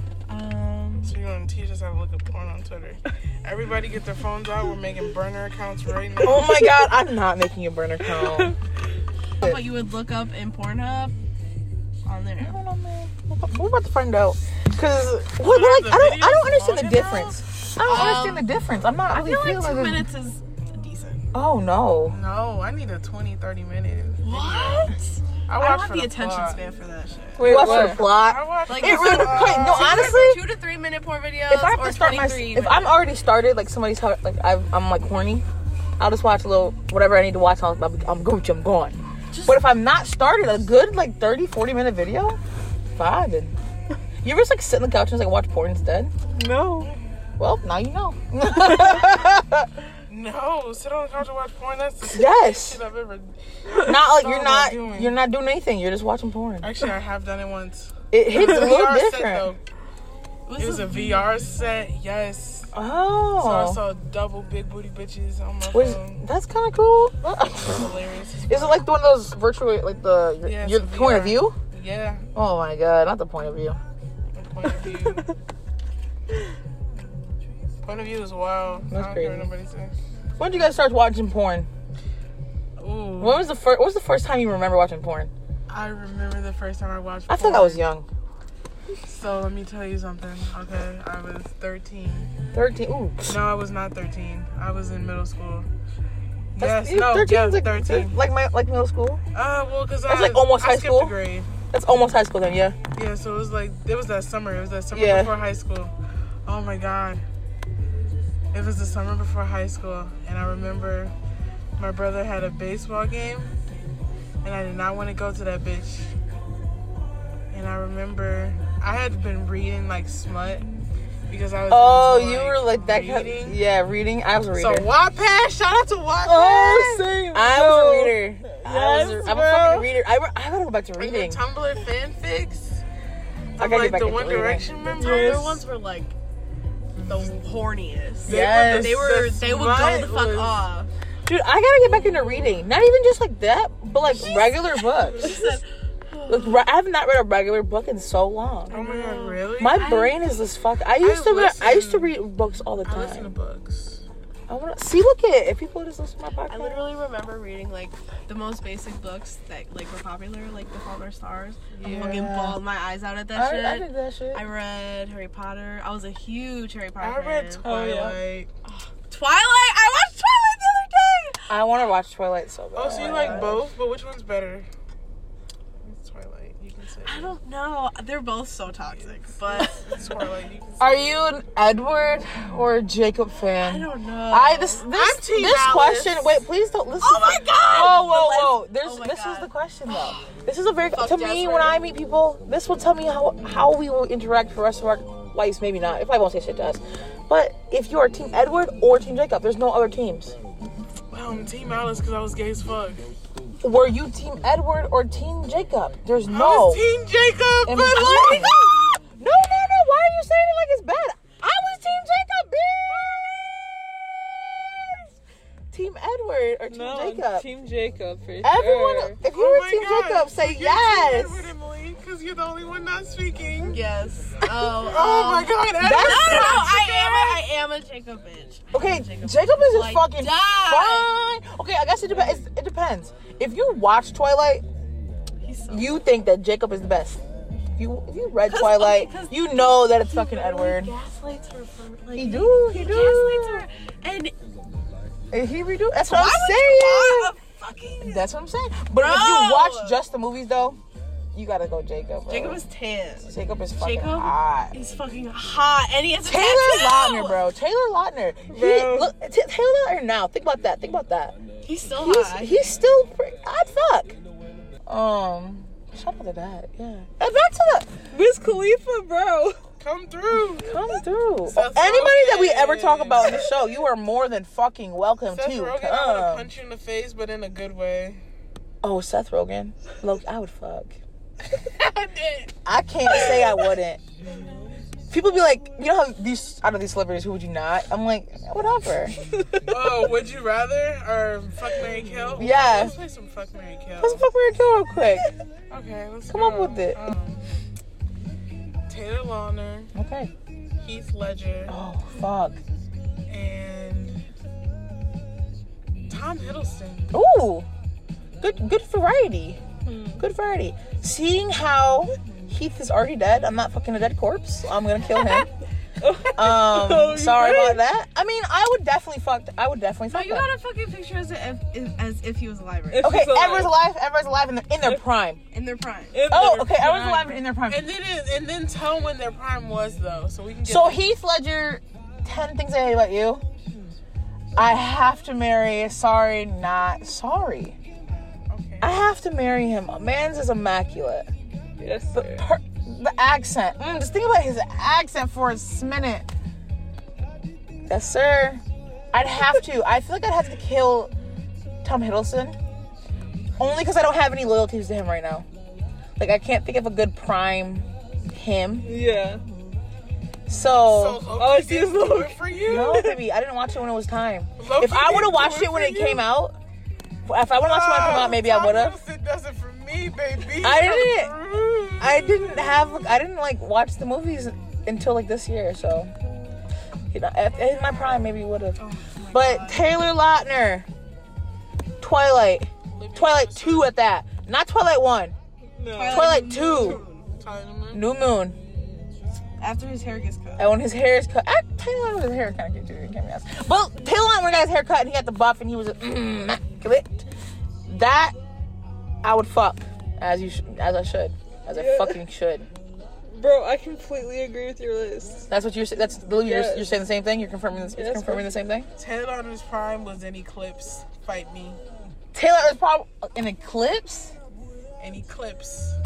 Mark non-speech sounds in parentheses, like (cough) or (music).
Um, So you're gonna teach us how to look at porn on Twitter. Everybody get their phones out. We're making burner accounts right now. Oh my god, I'm not making a burner call. what you would look up in Pornhub on there. I don't know, man. We're about to find out. Cause what, what, like, I don't, I don't understand the difference. I don't Um, understand the difference. I'm not I really feel like feeling two it. minutes is decent. Oh no. No, I need a 20, 30 minute. What? I, I don't watch have for the attention plot. span for that shit. Wait, What's the what? I plot? watch. Like, (laughs) It really, Uh, wait, no, two honestly, two to three minute porn videos. if I have or to start my, 23 if I'm already started, like somebody's talk, like I've, I'm like horny, I'll just watch a little whatever I need to watch. I'll, I'm Gucci, I'm gone. Just- But if I'm not started, a good like 30, 40 minute video, vibing. You ever just like sit on the couch and just like watch porn instead? No. Well, now you know. No, sit on the couch and watch porn. That's the yes. shit I've ever. (laughs) Not like you're all not I'm doing. you're not doing anything. You're just watching porn. Actually, I have done it once. It (laughs) hits a little VR set different. though. It was a VR set. Yes. So I Oh. saw double big booty bitches on my Which- phone. that's kind of cool. Hilarious. as Is it like the one of those virtual, like the your, Yeah, it's your a point of VR. view? fuck. Yeah. Oh my god, not the point of view. Point of (laughs) view. Point of view is wild. That's I don't care what crazy. nobody says. When did you guys start watching porn? Ooh. When was the first? What was the first time you remember watching porn? I remember the first time I watched. I think I porn. was young, So let me tell you something. Okay, I was 13. thirteen. Ooh, No, I was not 13. I was in middle school. That's- yes, no, 13 yeah, is like, 13. Like my like middle school. Uh, well, cause That's I like almost I high skipped school. A grade. That's almost high school then, yeah. Yeah, so it was like it was that summer. It was that summer Yeah. before high school. Oh my god. It was the summer before high school, and I remember my brother had a baseball game, and I did not want to go to that bitch. And I remember I had been reading like smut because I was. Oh, into, you were like that. Kind reading. yeah, reading. I was a reader. So Wattpad, shout out to Wattpad. Oh, same. I was a reader. I was Yes, a, I'm a bro. fucking reader. I, re- I gotta go back to Like your reading. Tumblr fanfics. I Of, gotta like get back the into One reading. Direction members. Their ones were like the horniest. Yes. They were. They would go the Smut fuck was- off. Dude, I gotta get back into reading. Not even just like that, but like regular books. like, re- I have not read a regular book in so long. Oh my god, really? Mm-hmm. My I- brain is this fuck. I used to read, I used to listen- read books all the I listen to time. books. I, wanna see. Look at it. If people just listen to my I podcast, literally remember reading like the most basic books that like were popular, like The Fault in Our Stars. I fucking Yeah. bawled my eyes out at I, that shit. I did that shit. I read Harry Potter. I was a huge Harry Potter I read fan. Oh, yeah. Twilight. Twilight. I watched Twilight the other day. I want to watch Twilight so bad. Oh, so you like both, but which one's better? It's Twilight. You can say. I don't know. They're both so toxic, (laughs) but It's Twilight. You can say. Are you an Edward or a Jacob fan? I don't know. I this this Team this Alice. question. Wait, please don't listen. Oh my God! Whoa, whoa, The les- whoa! There's Oh my this is God. the question though. This is a very to me Jasper. when I meet people. This will tell me how how we will interact for the rest of our lives. Maybe not. If I won't say shit to us, but if you are Team Edward or Team Jacob, there's no other teams. Um, Team Alice, because I was gay as fuck. Were you Team Edward or Team Jacob? There's I no. was Team Jacob, And- but like. (laughs) oh no, no, no! Why are you saying it like it's bad? I was Team Jacob, bitch. Team Edward or Team No, Jacob? Team Jacob for Everyone, sure. if you Oh were my Team God. Jacob, say You're yes. Team Edward, Emily, because you're the only one not speaking. (laughs) yes. Oh, Oh um, my god, Edward. No, no, no, That's- I am. A, I am a Jacob bitch. okay, Jacob. Jacob, is just Like, fucking die. fine. Okay, I guess it depends. It depends. If you watch Twilight, He's so. you think that Jacob is the best. If you if you read 'Cause- Twilight, okay, 'cause you know that it's he fucking literally Edward. Gaslights her for like. He do, he do. gaslights her, and And he redo. That's what why I'm would you saying. want a fucking? That's what I'm saying. But if Bro. you watch just the movies though, you gotta go Jacob. bro. Jacob is tan. Jacob is fucking Jacob hot. is fucking hot, and he has a Taylor tattoo. Lautner, bro. Taylor Lautner. He, Bro. look, T- Taylor Lautner now. Think about that. Think about that. He's still He's, hot. he's still pretty. I'd fuck. Um, shout out to that. Yeah. And back to that. Wiz Khalifa, (laughs) bro. Come through. Come through. Oh, Seth Anybody that we Rogen. ever talk about on the show, you are more than fucking welcome Seth to Rogen, I want to come. punch you in the face, but in a good way. Oh, Seth Rogen. Look, I would (laughs) fuck. I did. I can't say I wouldn't. People be like, you know how these out of these celebrities, who would you not? I'm like, whatever. Oh, would you rather or fuck Mary Kill? Yeah. Let's play some fuck Mary Kill. Let's fuck Mary Kill real quick. Okay, let's Come up go. with it. Um, Taylor Lautner, Okay. Heath Ledger, Oh fuck. and Tom Hiddleston. Ooh, good good variety. Good variety. Seeing how Heath is already dead, I'm not fucking a dead corpse. I'm gonna kill him. um, Oh, you sorry right. about that. I mean, I would definitely fuck. I would definitely No, fuck. you them. gotta fucking picture as if, if as if he was alive right If- now. Okay, She's alive. Ever's alive. Ever's alive in their, in their prime. in their prime. Oh, okay. Ever's alive in their prime. And then it, and then tell when their prime was though, so we can get. So Heath Ledger, ten things I hate about you. I have to marry. Sorry, not sorry. okay. I have to marry him. A man's is immaculate. Yes, But sir. per- The accent. Mm, just think about his accent for a s- minute. Yes, sir. I'd have to. I feel like I'd have to kill Tom Hiddleston. Only because I don't have any loyalties to him right now. Like, I can't think of a good prime him. Yeah. So. Oh, I see his look. Good for you. no, baby. I didn't watch it when it was time. Loki If I would have didn't watched do it when for it you. came out, if I would have watched it when it came out, maybe I Tom would have. Hiddleston does it for me, baby. I didn't. I didn't have. I didn't like watch the movies until like this year. So, you know, if, in my prime, maybe would Oh, have. but Taylor Lautner, Twilight, Twilight two at that, not Twilight one, No. Twilight two, Tyler. New Moon. After his hair gets cut. And when his hair is cut, I, Taylor Lautner's hair kind of cute too. You can't be honest. Well, Taylor Lautner got his hair cut and he got the buff and he was immaculate. That I would fuck as you sh- as I should as I Yeah. fucking should. Bro, I completely agree with your list. That's what you're saying. That's the- you're, Yes. you're saying the same thing. You're confirming this. It's Yes, confirming the same thing. Taylor on his prime was in Eclipse. Fight me. Taylor was probably an eclipse. And Eclipse.